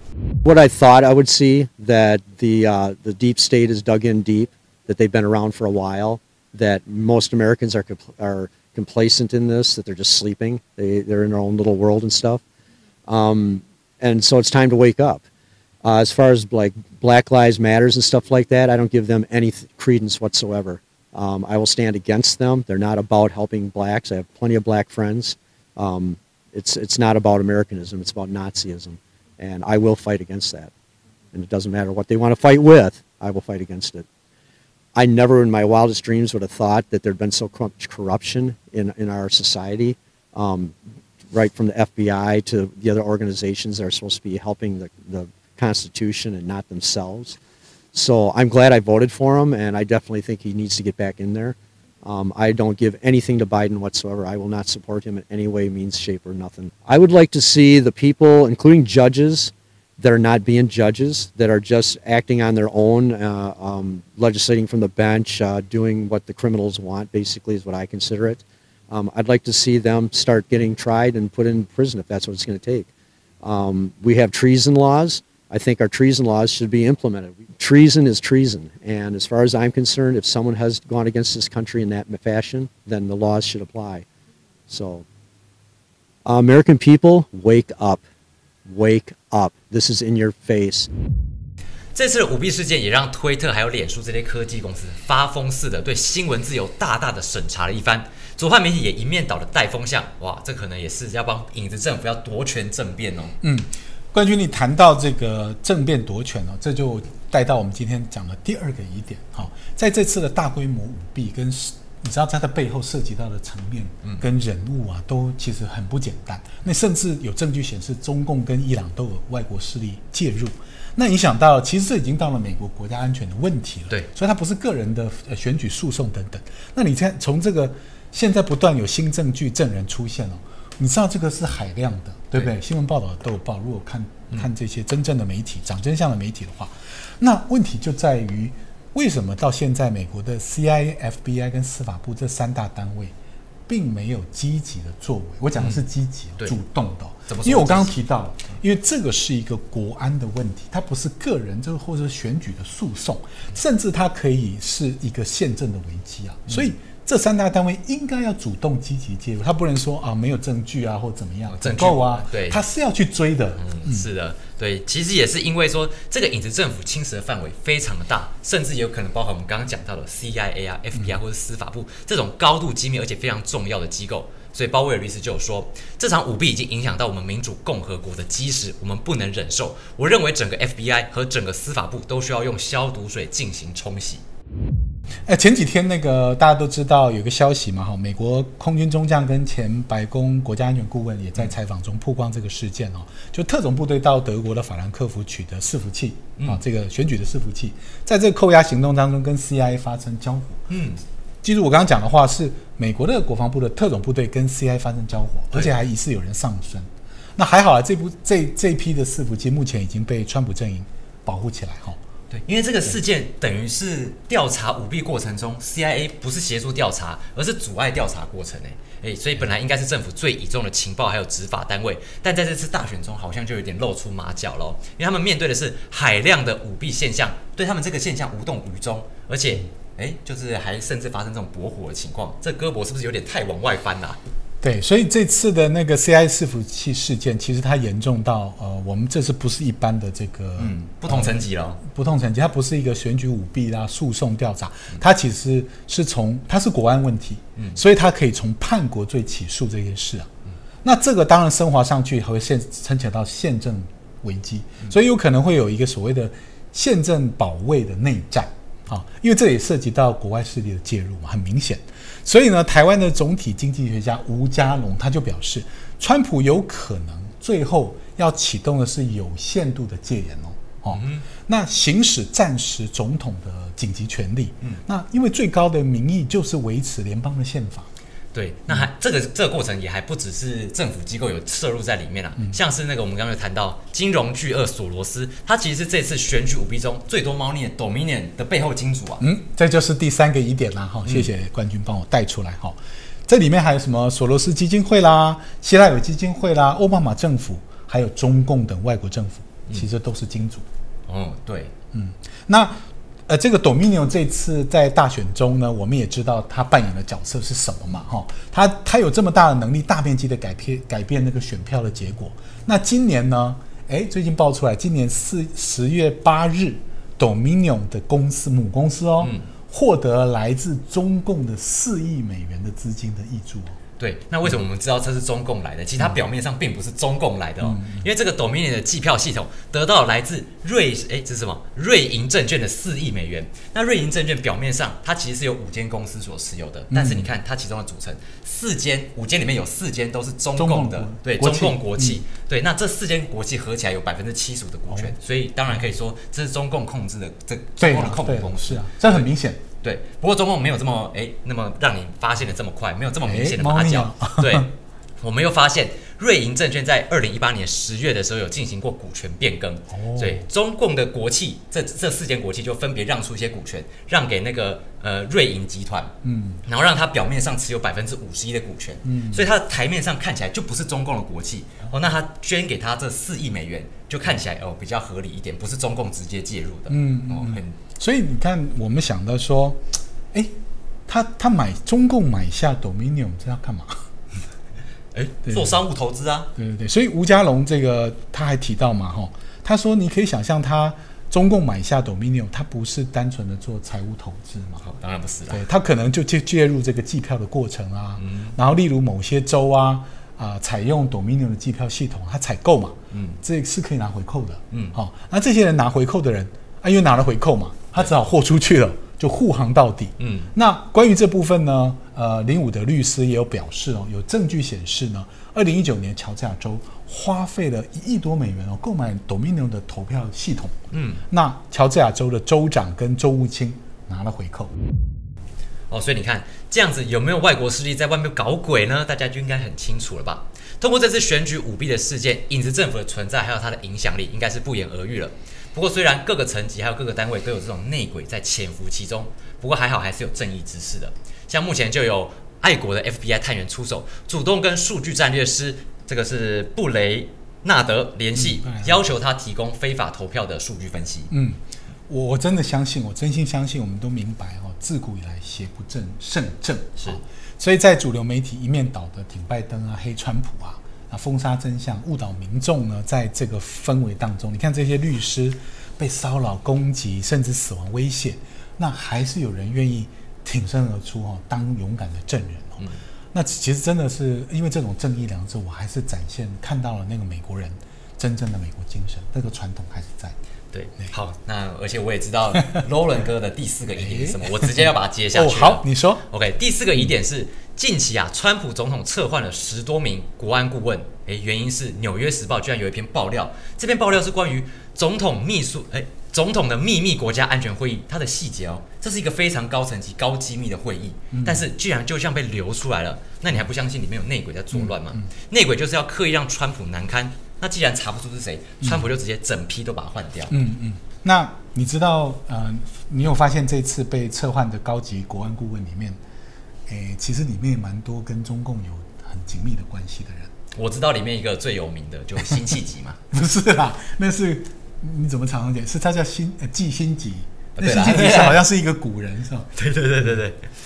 What I thought I would see that the uh, the deep state is dug in deep, that they've been around for a while, that most Americans are compl- are complacent in this, that they're just sleeping, they they're in their own little world and stuff, um, and so it's time to wake up. Uh, as far as like Black Lives Matters and stuff like that, I don't give them any th- credence whatsoever. Um, I will stand against them. They're not about helping blacks. I have plenty of black friends. Um, it's it's not about Americanism. It's about Nazism and I will fight against that. And it doesn't matter what they want to fight with, I will fight against it. I never in my wildest dreams would have thought that there'd been so much corruption in, in our society, um, right from the FBI to the other organizations that are supposed to be helping the, the Constitution and not themselves. So I'm glad I voted for him, and I definitely think he needs to get back in there. Um, I don't give anything to Biden whatsoever. I will not support him in any way, means, shape, or nothing. I would like to see the people, including judges, that are not being judges, that are just acting on their own, uh, um, legislating from the bench, uh, doing what the criminals want, basically, is what I consider it. Um, I'd like to see them start getting tried and put in prison if that's what it's going to take. Um, we have treason laws. I think our treason laws should be implemented. Treason is treason, and as far as I'm concerned, if someone has gone against this country in that fashion, then the laws should apply. So, uh, American people, wake up. Wake up. This is in your face. 这次的舞弊事件也让推特还有脸书这些科技公司发疯似的对新闻自由大大的审查了一番，左派媒体也一面倒的带风向，哇，这可能也是要帮影子政府要夺权政变哦。嗯，冠军，你谈到这个政变夺权哦，这就带到我们今天讲的第二个疑点。好，在这次的大规模舞弊跟你知道它的背后涉及到的层面跟人物啊，都其实很不简单。那甚至有证据显示，中共跟伊朗都有外国势力介入。那影响到，其实这已经到了美国国家安全的问题了。对，所以它不是个人的选举诉讼等等。那你看，从这个现在不断有新证据、证人出现了，你知道这个是海量的，对不对？新闻报道都有报。如果看看这些真正的媒体、讲真相的媒体的话，那问题就在于，为什么到现在美国的 CIA、FBI 跟司法部这三大单位，并没有积极的作为？我讲的是积极、主动的。因为我刚刚提到，因为这个是一个国安的问题，它不是个人，这个或者选举的诉讼，甚至它可以是一个宪政的危机啊。所以这三大单位应该要主动积极介入，他不能说啊没有证据啊或怎么样，证够啊，对，他是要去追的。嗯，是的，对，其实也是因为说这个影子政府侵蚀的范围非常的大，甚至有可能包含我们刚刚讲到的 CIA 啊、FBI 或者司法部这种高度机密而且非常重要的机构。所以鲍威尔律师就有说，这场舞弊已经影响到我们民主共和国的基石，我们不能忍受。我认为整个 FBI 和整个司法部都需要用消毒水进行冲洗。哎，前几天那个大家都知道有个消息嘛，哈，美国空军中将跟前白宫国家安全顾问也在采访中曝光这个事件哦，就特种部队到德国的法兰克福取得伺服器啊，这个选举的伺服器，在这个扣押行动当中跟 CIA 发生交火。嗯。记住我刚刚讲的话，是美国的国防部的特种部队跟 C.I. 发生交火，而且还疑似有人丧生。那还好啊，这部这这批的伺服器目前已经被川普阵营保护起来哈。对，因为这个事件等于是调查舞弊过程中，C.I.A. 不是协助调查，而是阻碍调查过程诶。诶，所以本来应该是政府最倚重的情报还有执法单位，但在这次大选中好像就有点露出马脚了，因为他们面对的是海量的舞弊现象，对他们这个现象无动于衷，而且。哎，就是还甚至发生这种搏火的情况，这胳膊是不是有点太往外翻了？对，所以这次的那个 CI 伺服器事件，其实它严重到呃，我们这次不是一般的这个嗯不同层级了？不同层级，它不是一个选举舞弊啦、诉讼调查，它其实是从它是国安问题，嗯，所以它可以从叛国罪起诉这件事啊。那这个当然升华上去，还会现牵扯到宪政危机，所以有可能会有一个所谓的宪政保卫的内战。啊，因为这也涉及到国外势力的介入嘛，很明显。所以呢，台湾的总体经济学家吴家龙他就表示，川普有可能最后要启动的是有限度的戒严哦。哦，那行使暂时总统的紧急权利。嗯那因为最高的民意就是维持联邦的宪法。对，那还这个这个过程也还不只是政府机构有摄入在里面啊，像是那个我们刚刚有谈到金融巨鳄索罗斯，他其实是这次选举舞弊中最多猫腻的 Dominion 的背后金主啊。嗯，这就是第三个疑点啦，哈，谢谢冠军帮我带出来哈。这里面还有什么索罗斯基金会啦、希腊有基金会啦、奥巴马政府，还有中共等外国政府，其实都是金主。哦，对，嗯那呃，这个 Dominion 这次在大选中呢，我们也知道他扮演的角色是什么嘛，哈，他他有这么大的能力，大面积的改变改变那个选票的结果。那今年呢，哎，最近爆出来，今年四十月八日，Dominion 的公司母公司哦，获得来自中共的四亿美元的资金的益助哦。对，那为什么我们知道这是中共来的？其实它表面上并不是中共来的哦，嗯因为这个 Dominion 的计票系统得到来自瑞诶，这是什么？瑞银证券的四亿美元。那瑞银证券表面上它其实是由五间公司所持有的，但是你看它其中的组成，四间五间里面有四间都是中共的中共国，对，中国企嗯共国企。对，那这四间国企合起来有百分之七十五的股权，所以当然可以说这是中共控制的这中对啊共的控股公司是啊，这很明显。对，不过中共没有这么哎，那么让你发现的这么快，没有这么明显的马脚啊。对，我们又发现瑞银证券在二零一八年十月的时候有进行过股权变更，哦。对，中共的国企这这四间国企就分别让出一些股权，让给那个呃瑞银集团，嗯，然后让它表面上持有百分之五十一的股权，嗯。所以它的台面上看起来就不是中共的国企。哦，那他捐给他这四亿美元，就看起来哦比较合理一点，不是中共直接介入的，嗯哦很所以你看，我们想到说，哎，他他买中共买下 Dominion 这要干嘛？哎对。做商务投资啊，对对对，所以吴家龙这个他还提到嘛，哈，他说你可以想象他中共买下 Dominion，他不是单纯的做财务投资嘛，哦当然不是啦，对他可能就介介入这个计票的过程啊，嗯。然后例如某些州啊啊、采用 Dominion 的计票系统，他采购嘛，嗯这是可以拿回扣的，嗯好、那这些人拿回扣的人啊，因为拿了回扣嘛，他只好豁出去了，就护航到底。嗯那关于这部分呢，呃，林武的律师也有表示哦，有证据显示呢，二零一九年乔治亚州花费了一亿多美元哦，购买 Dominion 的投票系统。嗯，那乔治亚州的州长跟州务卿拿了回扣。哦，所以你看这样子有没有外国势力在外面搞鬼呢？大家就应该很清楚了吧？通过这次选举舞弊的事件，影子政府的存在还有它的影响力，应该是不言而喻了。不过，虽然各个层级还有各个单位都有这种内鬼在潜伏其中，不过还好还是有正义之士的。像目前就有爱国的 FBI 探员出手，主动跟数据战略师这个是布雷纳德联系嗯，要求他提供非法投票的数据分析。嗯，我我真的相信，我真心相信，我们都明白哦，自古以来邪不正胜正是哦所以在主流媒体一面倒的挺拜登啊、黑川普啊、啊封杀真相、误导民众呢，在这个氛围当中，你看这些律师被骚扰、攻击，甚至死亡威胁，那还是有人愿意挺身而出哦，当勇敢的证人哦。嗯那其实真的是因为这种正义良知，我还是展现看到了那个美国人真正的美国精神，那个传统还是在。对，好，那而且我也知道 Roland 哥的第四个疑点是什么，我直接要把它接下哦，去哦。好，你说。OK，第四个疑点是近期啊，川普总统撤换了十多名国安顾问，诶，原因是《纽约时报》居然有一篇爆料，这篇爆料是关于总统秘书，诶，总统的秘密国家安全会议，它的细节哦，这是一个非常高层级、高机密的会议，但是居然就这样被流出来了，那你还不相信里面有内鬼在作乱吗？内鬼就是要刻意让川普难堪，那既然查不出是谁，川普就直接整批都把它换掉。嗯嗯，那你知道，呃，你有发现这次被撤换的高级国安顾问里面，诶，其实里面蛮多跟中共有很紧密的关系的人。我知道里面一个最有名的就是辛弃疾嘛，不是啦，那是你怎么常常讲？是他叫辛呃季辛吉，那对啦辛弃疾好像是一个古人是吧？对对对对对，